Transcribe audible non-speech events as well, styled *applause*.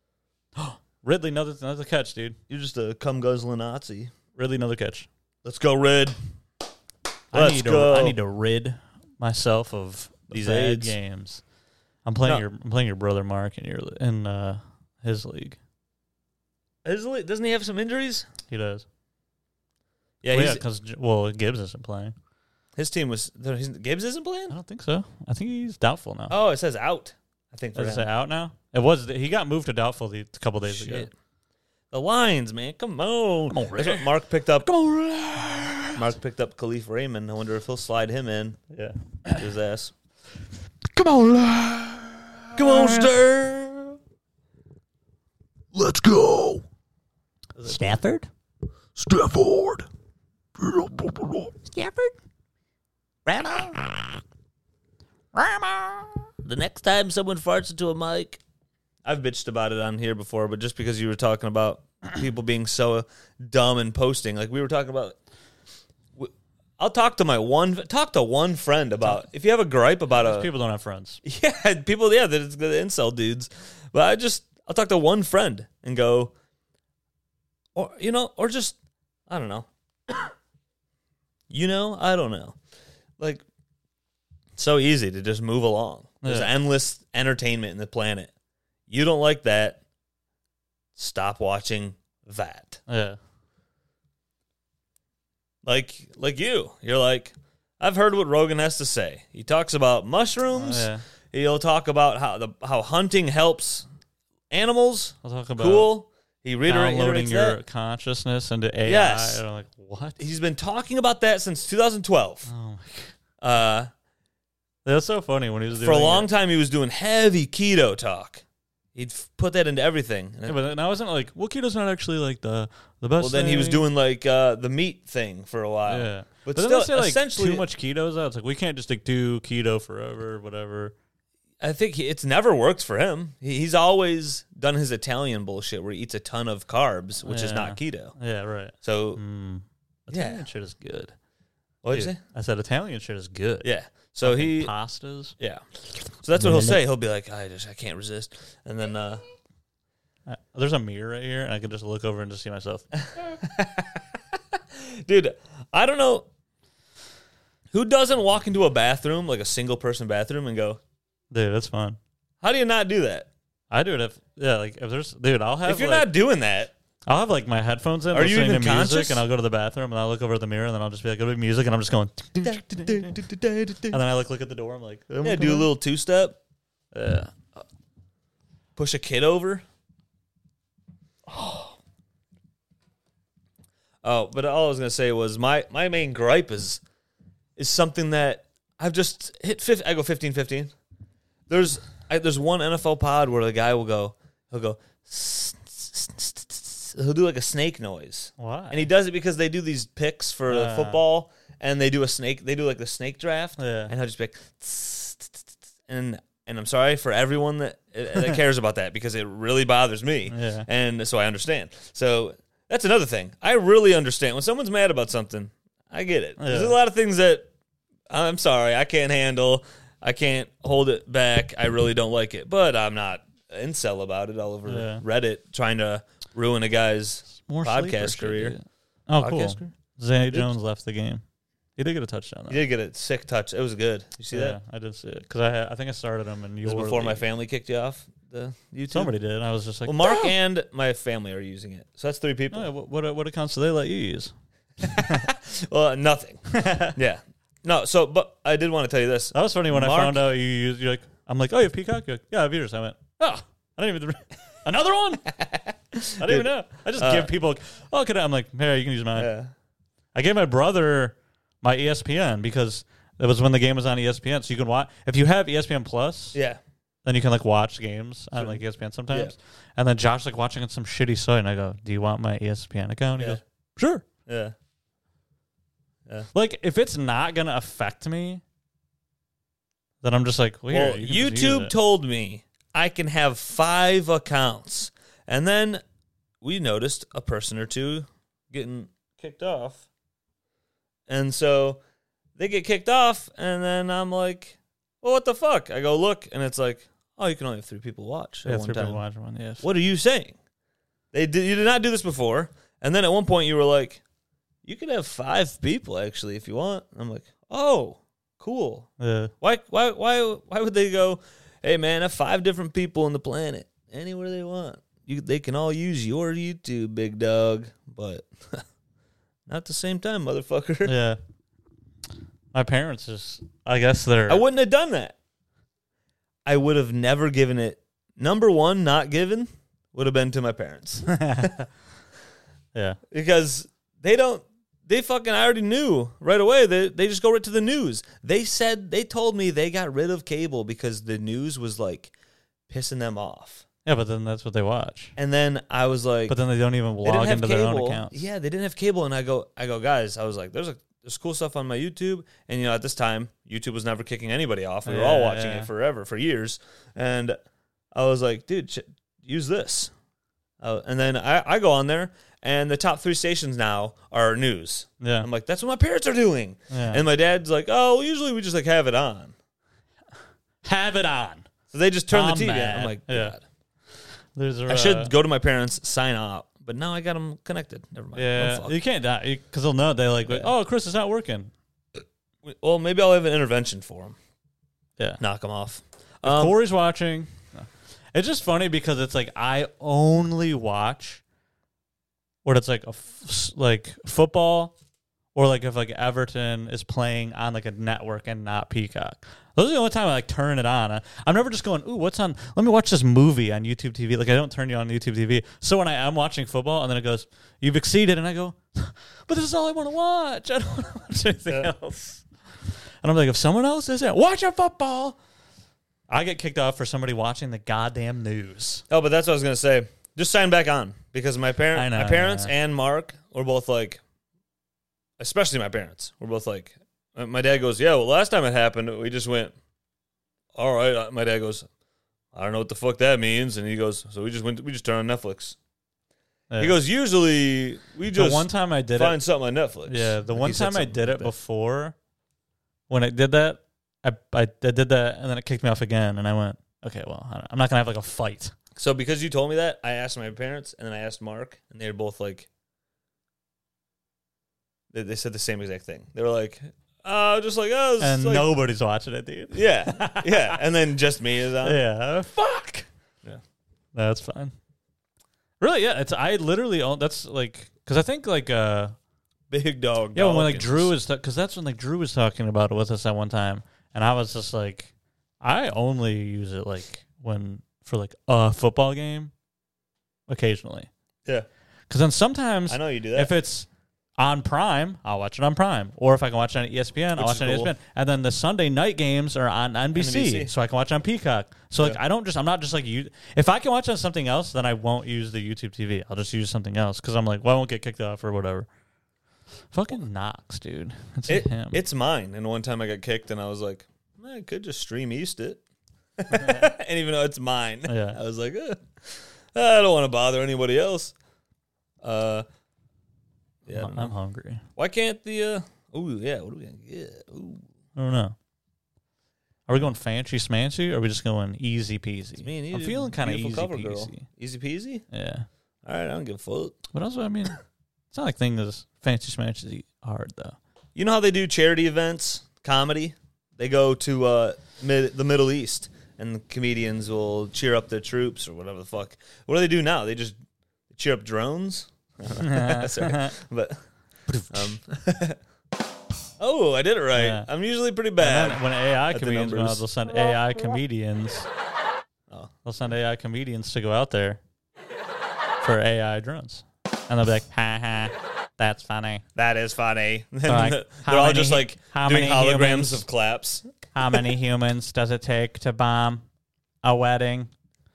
*gasps* Ridley, another another catch, dude. You're just a cum guzzling Nazi. Ridley, another catch. Let's go, Red. I Let's need go. to I need to rid myself of These these bad AIDS. games. I'm playing No. your I'm playing your brother Mark in your in uh, his league. Isn't it- Doesn't he have some injuries? He does. Yeah, well, he's, because well, Gibbs isn't playing. his team was. His, Gibbs isn't I playing. don't think so. I think he's doubtful now. Oh, it says out. I think for Is him. Uh-huh. it out now? It was he got moved to doubtful the, a couple days ago. Shit. The lines, man. Come on. Come on, That's Red. what Mark picked up. Come on. Mark picked up Khalif Raymond. I wonder if he'll slide him in Yeah. to his ass. Come on. Come on, stir. Let's go. Stafford? Stafford. Stafford? Grandma? Grandma? The next time someone farts into a mic, I've bitched about it on here before, but just because you were talking about people being so dumb and posting, like we were talking about. w- I'll talk to my one talk to one friend about if you have a gripe about a People don't have friends. *laughs* Yeah, people. Yeah, that it's the incel dudes. But I just I'll talk to one friend and go, or you know, or just I don't know. *coughs* you know, I don't know. Like, so easy to just move along. There's Yeah. endless entertainment in the planet. You don't like that? Stop watching that Yeah. like like you. You're like, I've heard what Rogan has to say. He talks about mushrooms. Oh, yeah. He'll talk about how the how hunting helps animals. I'll talk about Cool. He reiterates downloading your that. consciousness into AI. Yes. And I'm like, what? He's been talking about that since 2012. Oh my God. Uh, That's so funny when he was doing for a long it. time, he was doing heavy keto talk. He'd f- put that into everything. And Yeah, but then I wasn't like, well, keto's not actually like the the best. well, then he was thing. doing like uh, the meat thing for a while. Yeah. But, then still, they say, like, essentially, too much keto's out. It's like we can't just like do keto forever, whatever. I think he- it's never worked for him. He- He's always done his Italian bullshit where he eats a ton of carbs, which is not keto. Yeah, right. So, Mm. Yeah. Italian shit is good. what'd you Dude, say? I said Italian shit is good. Yeah. So he, pastas. yeah. So that's what he'll say. He'll be like, I just, I can't resist. And then, uh, Uh, there's a mirror right here, and I can just look over and just see myself. *laughs* dude, I don't know who doesn't walk into a bathroom, like a single person bathroom, and go, Dude, that's fun. how do you not do that? I do it if yeah, like if there's dude, I'll have If you're like, not doing that, I'll have like my headphones in, Are you listening to even music, conscious? and I'll go to the bathroom and I'll look over at the mirror and then I'll just be like, it'll be music, and I'm just going, *laughs* and then I like look at the door, I'm like, yeah, do a little two step, Yeah. push a kid over. *gasps* Oh, but all I was gonna say was my my main gripe is is something that I've just hit. 50, I go fifteen fifteen. There's I, there's one NFL pod where the guy will go he'll go *sniffs* he'll do like a snake noise, Why? and he does it because they do these picks for the Ah. football, and they do a snake. They do like the snake draft, Yeah. and he'll just be like, and and I'm sorry for everyone that eh, that *laughs* cares about that because it really bothers me. Yeah. And so I understand. So that's another thing. I really understand when someone's mad about something. I get it. There's a Yeah. lot of things that I'm sorry I can't handle. I can't hold it back. I really don't like it, but I'm not incel about it all over Yeah. Reddit trying to ruin a guy's More sleeper podcast shit, career. dude. Oh, Podcast cool. career? Zay Jones left the game. He did get a touchdown though. You did get a sick touch. It was good. You see that? I did see it because I had, I think I started him in It was your before my league. family kicked you off the YouTube. Somebody did. And I was just like, Well, Mark "Ah!" and my family are using it, so that's three people. Oh, yeah, what, what what accounts do they let you use? Well, *laughs* nothing. yeah, no. So, but I did want to tell you this. That was funny when I Mark- found out you used. You're like, I'm like, oh, you have Peacock. You're like, yeah, I have yours. I went, oh, I didn't even. *laughs* Another *laughs* one? I didn't even know. I just give people. Oh, could I? I'm like, here, you can use mine. uh, Yeah. I gave my brother my E ESPN because that was when the game was on E ESPN. So you can watch if you have E ESPN Plus, Yeah. then you can like watch games on like E ESPN sometimes. And then Josh like watching on some shitty site, and I go, "Do you want my E ESPN account?" He Yeah. goes, "Sure." Yeah. Like if it's not gonna affect me, then I'm just like, well, here, Well, you can just use YouTube it. told me I can have five accounts. And then we noticed a person or two getting kicked off. And so they get kicked off. And then I'm like, well, what the fuck? I go look. And it's like, oh, you can only have three people watch at yeah, one three time. people watch one. Yes. What are you saying? They did, you did not do this before. And then at one point you were like, you could have five people actually if you want. I'm like, oh, cool. Yeah. Why why why why would they go, hey man, I have five different people on the planet. Anywhere they want. You they can all use your YouTube, big dog, but *laughs* not the same time, motherfucker. yeah. My parents just, I guess they're. I wouldn't have done that. I would have never given it number one, not given, would have been to my parents. yeah. because they don't they fucking I already knew right away that they just go right to the news. They said they told me they got rid of cable because the news was like pissing them off. Yeah, but then that's what they watch. And then I was like But then they don't even they didn't log have into their own cable. accounts. Yeah, they didn't have cable and I go I go guys, I was like there's a there's cool stuff on my YouTube and you know at this time YouTube was never kicking anybody off. We were all Yeah, watching yeah. it forever for years and I was like dude ch- use this. Uh, and then I, I go on there and the top 3 stations now are news. Yeah. I'm like, that's what my parents are doing. Yeah. And my dad's like, oh, well, usually we just like have it on. have it on. So they just turn I'm the TV mad. on. I'm like, Yeah. God. There's a, I should go to my parents, sign up, but now I got them connected. Never mind. I'm Yeah, fucked. you can't die because they'll know. They like, oh, Chris, it's not working. Well, maybe I'll have an intervention for them. Yeah. Knock them off. Um, Corey's watching. It's just funny because it's like I only watch where it's like a f- like football or like if like Everton is playing on like a network and not Peacock. Those are the only time I like turn it on. I- I'm never just going, ooh, what's on? Let me watch this movie on YouTube TV. Like I don't turn you on YouTube TV. So when I am watching football and then it goes, you've exceeded, and I go, *laughs* but this is all I want to watch. I don't want to watch anything else. And I'm like, if someone else is there, watch a football. I get kicked off for somebody watching the goddamn news. oh, but that's what I was going to say. Just sign back on because my, I parent, know, my parents yeah. and Mark were both like, especially my parents, were both like, uh, my dad goes, yeah, well, last time it happened, we just went, all right. Uh, My dad goes, I don't know what the fuck that means. And he goes, so we just went, we just turned on Netflix. He Yeah. goes, usually we the just one time I did find it. something on Netflix. Yeah, the Like, one he said time I something did like it that. before, when it did that, I, I I did that and then it kicked me off again, and I went, okay, well, I don't- I'm not gonna have like *laughs* a fight. So because you told me that, I asked my parents and then I asked Mark, and they were both like, they, they said the same exact thing. They were like, oh, just like us. And like, nobody's watching it, *laughs* dude. *laughs* Yeah. Yeah. and then just me is on. Yeah, fuck. Yeah. that's fine. Really, yeah, it's I literally own that's like because I think like uh Big dog. Yeah, when like Dawkins. Drew is because that's when like Drew was talking about it with us at one time, and I was just like, I only use it like when for like a football game, occasionally. Yeah. Because then sometimes I know you do that. if it's on Prime, I'll watch it on Prime, or if I can watch it on E ESPN, I'll Which watch is it on cool. ESPN. And then the Sunday night games are on NBC, NBC. so I can watch on Peacock. So like I don't just I'm not just like you. If I can watch on something else, then I won't use the YouTube TV. I'll just use something else because I'm like, well, I won't get kicked off or whatever. Fucking Knox, dude. That's It- him. it's mine. And one time I got kicked, and I was like, I could just stream East it. *laughs* and even though it's mine, *laughs* Yeah. I was like, "Eh, I don't want to bother anybody else. Uh, yeah, I don't I'm, know. I'm hungry. Why can't the? uh Ooh, yeah. What are we gonna get? Ooh, I don't know. Are we going fancy smancy or are we just going easy peasy? me and you. I'm feeling kind of Beautiful easy cover peasy. girl. Easy peasy. Yeah. All right, I don't give a fuck. But also, I mean, it's not like things as fancy smancy hard *laughs* though. You know how they do charity events, comedy? They go to uh, mid- the Middle East, and the comedians will cheer up their troops or whatever the fuck. What do they do now? They just cheer up drones. *laughs* Sorry, but um, *laughs* oh, I did it right. Yeah. I'm usually pretty And bad. then when AI the comedians come out, numbers. they'll send AI comedians. *laughs* Oh. They'll send AI comedians to go out there for AI drones. And they'll be like, ha ha, that's funny. That is funny. *laughs* They're, like, how all many- just like how doing many holograms humans- of claps. How *laughs* many humans does it take to bomb a wedding?